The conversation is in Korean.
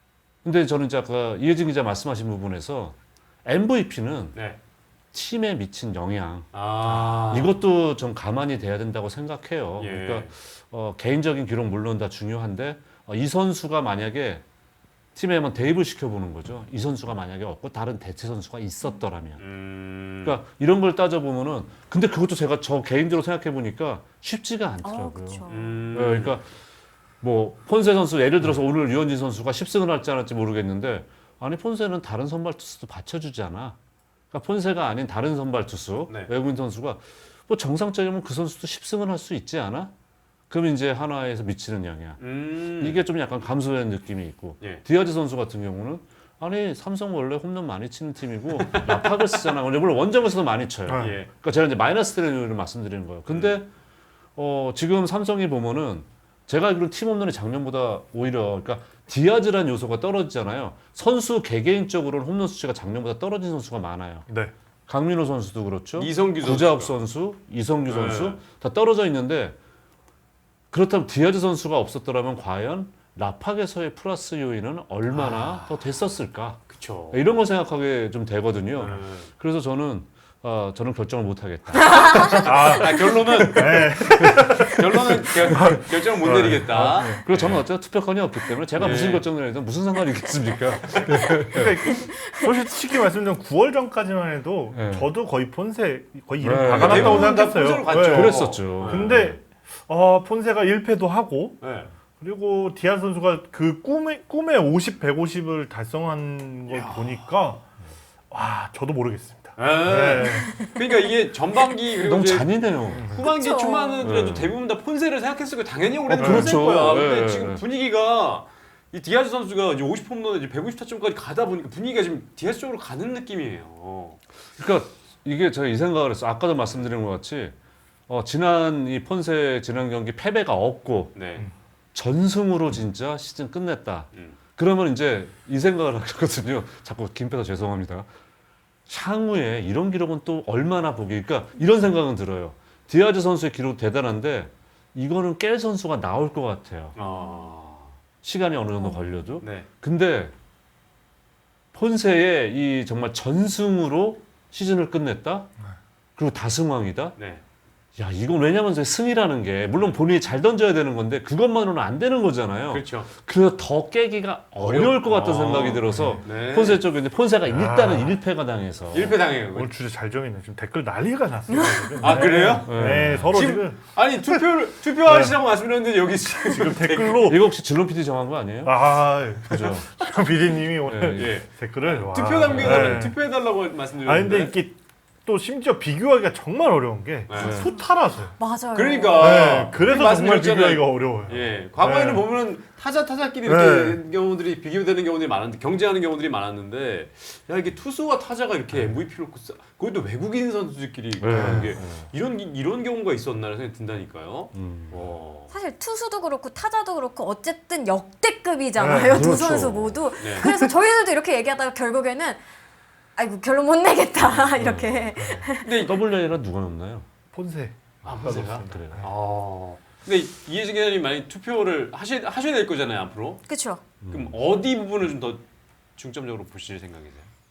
근데 저는 이제 아까 이혜진 기자 말씀하신 부분에서 MVP는 네. 팀에 미친 영향 아. 이것도 좀 가만히 돼야 된다고 생각해요. 예. 그러니까 어, 개인적인 기록 물론 다 중요한데 어, 이 선수가 만약에 팀에 한번 대입을 시켜보는 거죠. 이 선수가 만약에 없고 다른 대체 선수가 있었더라면. 음. 그러니까 이런 걸 따져보면은 근데 그것도 제가 저 개인적으로 생각해 보니까 쉽지가 어, 않더라고요. 그렇죠. 음. 예, 그러니까 뭐 폰세 선수 예를 들어서 오늘 유현진 선수가 10승을 할지 안 할지 모르겠는데 아니 폰세는 받쳐주지 선발 투수도 받쳐주잖아. 그러니까 폰세가 아닌 다른 선발 투수 네. 외국인 선수가 뭐 정상적이면 그 선수도 10승을 할 수 있지 않아? 그럼 이제 하나에서 미치는 영향. 음. 이게 좀 약간 감소된 느낌이 있고 예. 디아즈 선수 같은 경우는 아니 삼성 원래 홈런 많이 치는 팀이고 라팍을 쓰잖아. 원래 물론 원정에서도 많이 쳐요. 아. 예. 그러니까 제가 이제 마이너스 트레이드를 말씀드리는 거예요. 근데 어, 지금 삼성이 보면은 제가 알기로 팀 홈런이 작년보다 오히려 그러니까 디아즈라는 요소가 떨어지잖아요. 선수 개개인적으로는 홈런 수치가 작년보다 떨어진 선수가 많아요. 네. 강민호 선수도 그렇죠. 이성규 선수. 구자욱 선수, 이성규 네. 선수 다 떨어져 있는데 그렇다면 디아즈 선수가 없었더라면 과연 라팍에서의 플러스 요인은 얼마나 더 됐었을까? 그쵸. 이런 걸 생각하게 좀 되거든요. 음. 그래서 저는 어, 저는 결정을 못 하겠다. 아, 결론은 네. 결론은 결, 결정을 못 내리겠다. 그리고 저는 어차피 투표권이 없기 때문에 제가 네. 무슨 결정을 해도 무슨 상관이 있겠습니까? 그러니까 솔직히 말씀드리면 9월 전까지만 해도 네. 저도 거의 폰세 거의 이름 네. 박아놨다고 다 생각했어요. 네. 그랬었죠. 근데 어, 폰세가 1패도 하고 네. 그리고 디아 선수가 그 꿈의 꿈의 50, 150을 달성한 걸 보니까 와 저도 모르겠습니다. 네. 네. 그러니까 이게 전반기 그리고 너무 이제 잔인해요. 후반기 그쵸. 초반은 그래도 네. 대부분 다 폰세를 생각했을 거예요. 당연히 올해는 어, 폰세일 그렇죠. 거야. 네, 근데 네, 지금 네. 분위기가 이 디아즈 선수가 이제 50 홈런에 이제 150타점까지 가다 보니까 분위기가 지금 디아즈 쪽으로 가는 느낌이에요. 그러니까 이게 제가 이 생각을 했어요. 아까도 말씀드린 것 같이 어, 지난 이 폰세 지난 경기 패배가 없고 네. 전승으로 진짜 시즌 끝냈다. 음. 그러면 이제 이 생각을 하거든요. 자꾸 김패서 죄송합니다. 향후에 이런 기록은 또 얼마나 보기. 그러니까 이런 생각은 들어요. 디아즈 선수의 기록 대단한데 이거는 깰 선수가 나올 것 같아요. 아. 시간이 어느 정도 걸려도. 네. 근데 폰세의 이 정말 전승으로 시즌을 끝냈다. 그리고 다승왕이다. 네. 야 이건 왜냐면 승이라는 게 물론 본인이 잘 던져야 되는 건데 그것만으로는 안 되는 거잖아요. 그렇죠. 그래서 더 깨기가 어려울 것 같은 아, 생각이 들어서 네. 폰세 쪽에 이제 폰세가 일단은 아. 1패가 당해서 1패 당해요. 오늘 주제 잘 정했네. 지금 댓글 난리가 났어요. 지금. 아, 그래요? 네, 네. 서로 지금- 지금, 아니 투표를 투표하시라고 말씀드렸는데 여기 지금 지금 댓글로 이거 혹시 진로 PD 정한 거 아니에요? 아 그죠? 비디님이 오늘 예, 예. 댓글을 와. 투표 남기면 네. 투표해달라고 아니 근데 말씀드렸는데. 이게 또 심지어 비교하기가 정말 어려운 게 네. 수타라서요. 맞아요. 그러니까 네, 그래서 정말 말씀드렸잖아요. 비교하기가 어려워요. 예, 과거에는 네. 보면은 타자 타자끼리 이렇게 네. 경우들이 비교되는 경우들이 많았는데 경쟁하는 경우들이 많았는데 야 이게 투수와 타자가 이렇게 네. MVP를 놓고 싸- 그것도 외국인 선수들끼리 네. 하는 게 이런 이런 경우가 있었나라는 생각이 든다니까요. 음. 와. 사실 투수도 그렇고 타자도 그렇고 어쨌든 역대급이잖아요 네, 두 그렇죠. 선수 모두 네. 그래서 저희들도 이렇게 얘기하다가 결국에는 아이고 결론 못 내겠다 이렇게 근데 더블 레이라 누가 넣나요? 폰세. 아, 보세요. 그래요. 아. 근데 이해진 기자님 많이 투표를 하시, 하셔야 될 거잖아요 앞으로. 그렇죠. 그럼 어디 부분을 좀 더 중점적으로 보실 생각이세요?